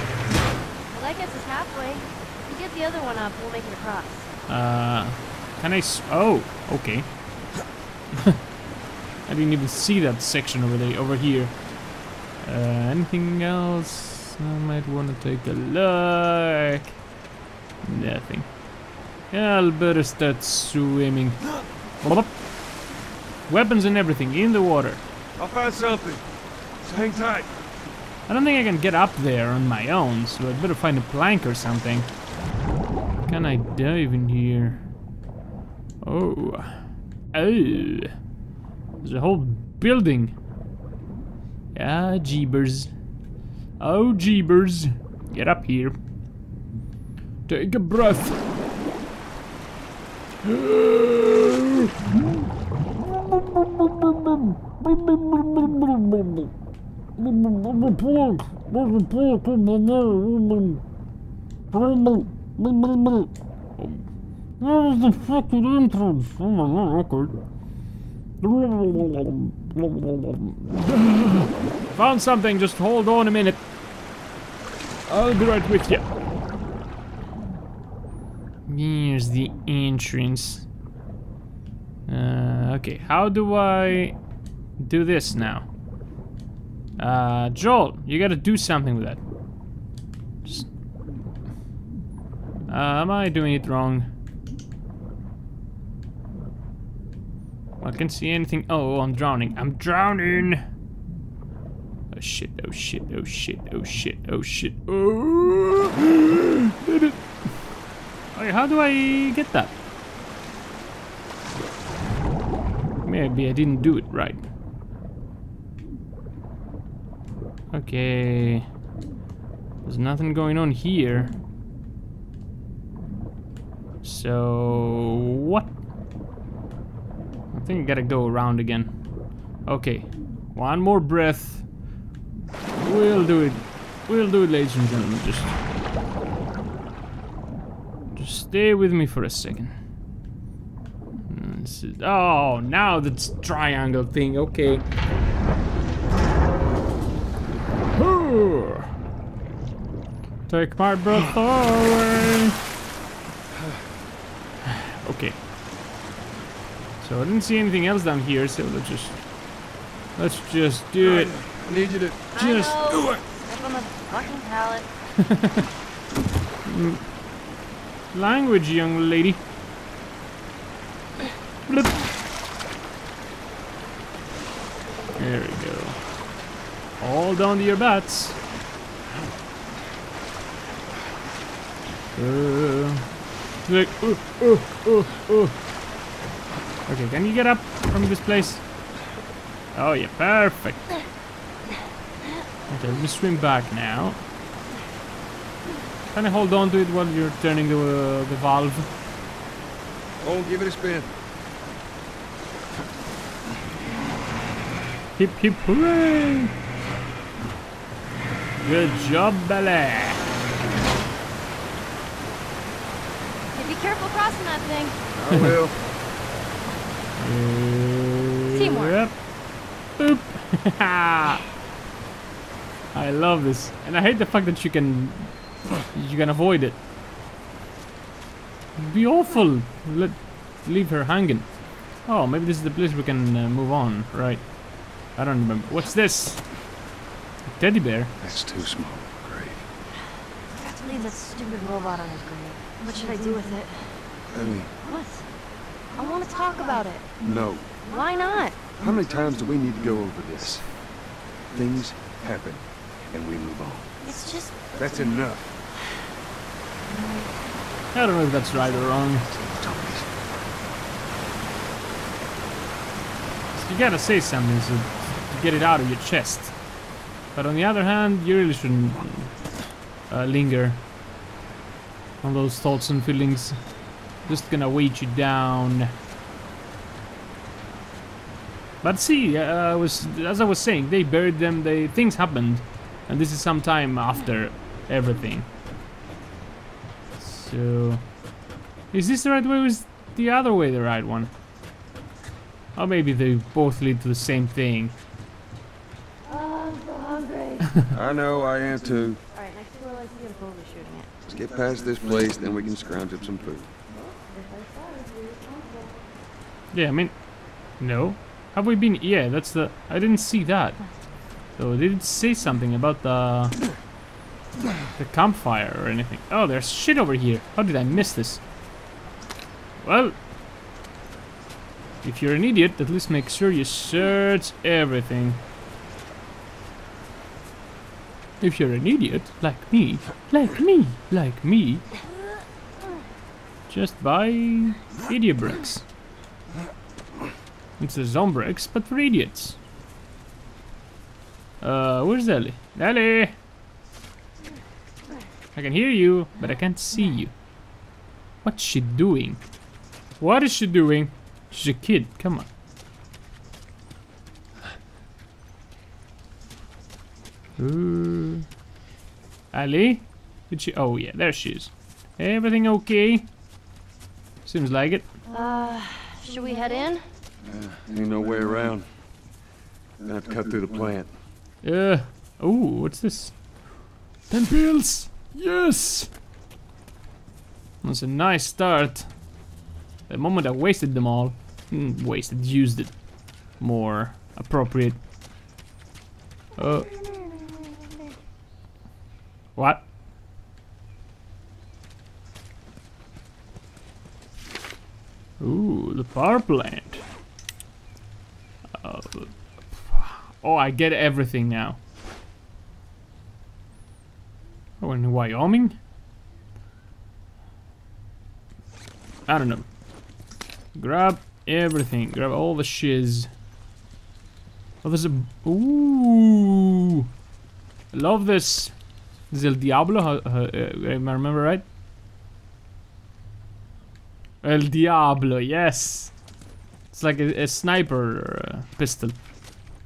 Well, that gets us halfway. If we get the other one up, we'll make it across. Uh, can I? S oh, okay. I didn't even see that section over there, over here. Uh, anything else? I might want to take a look. Nothing. I'll better start swimming. Weapons and everything in the water. I'll find something. Just hang tight. I don't think I can get up there on my own, so I'd better find a plank or something. Can I dive in here? Oh. Oh. There's a whole building. Ah, jeebers. Oh, jeebers. Get up here. Take a breath. The fucking entrance? Oh my god, awkward. Found something, just hold on a minute. I'll be right with you. Here's the entrance. Uh, okay, how do I do this now? Uh, Joel, you gotta do something with that. Just... Uh, am I doing it wrong? I can't see anything. Oh, I'm drowning. I'm drowning. Oh shit, oh shit, oh shit, oh shit, oh shit. Oh, did it. Okay, how do I get that? Maybe I didn't do it right. Okay. There's nothing going on here. So, what? I think I gotta go around again. Okay. One more breath. We'll do it. We'll do it, ladies and gentlemen. Just, just stay with me for a second. Oh, now that's triangle thing. Okay. Take my breath away. Okay. So I didn't see anything else down here, so let's just let's just do it. I need you to Just do it. Step on the fucking pallet. Language, young lady. Blip. There we go. All down to your bats. Uh, like, uh, uh, uh, uh. Okay, can you get up from this place? Oh yeah, perfect. Okay, let me swim back now. Can I hold on to it while you're turning the, uh, the valve? Oh, give it a spin. Hip hip hooray! Good job, Bella! Be careful crossing that thing. I will. Teamwork. Yep. Boop! I love this. And I hate the fact that you can you can avoid it. It'd be awful. Let leave her hanging. Oh, maybe this is the place we can uh, move on. Right. I don't remember. What's this? A teddy bear. That's too small. Great. I have to leave that stupid robot on his grave. What should I do with it? Ellie, What? I want to talk about it. no. Why not? How many times do we need to go over this? Things happen, and we move on. It's just That's enough. I don't know if that's right or wrong. You gotta say something so to get it out of your chest. But on the other hand, you really shouldn't uh, linger on those thoughts and feelings. Just gonna weight you down. But see, uh, I was as I was saying, they buried them. They things happened, and this is some time after everything. So, is this the right way? Or is the other way the right one? Or maybe they both lead to the same thing. Oh, I'm so hungry. I know, I am too. Alright, next door let's get a shooting it. Let's get past this place, then we can scrounge up some food. Yeah, I mean, no. Have we been? Yeah, that's the. I didn't see that. So they did say something about the the campfire or anything. Oh, there's shit over here. How did I miss this? Well, if you're an idiot, at least make sure you search everything. If you're an idiot, like me, like me, like me, just buy idiot bricks. It's the Zombrex, but for idiots. Uh, where's Ellie? Ellie! I can hear you, but I can't see you. What's she doing? What is she doing? She's a kid, come on. Ooh. Ellie? Did she? Oh yeah, there she is. Everything okay? Seems like it. Uh, should we head in? Ain't no way around. Gonna have to cut through the plant. Uh, ooh, what's this? Ten pills! Yes! That's a nice start. The moment I wasted them all, mm, wasted, used it. More appropriate. Uh. What? Ooh, the power plant. Uh, oh, I get everything now. Oh, in Wyoming? I don't know. Grab everything. Grab all the shiz. Oh, there's a... Ooh! I love this. This is El Diablo, uh, uh, I remember right? El Diablo, yes! It's like a, a sniper uh, pistol.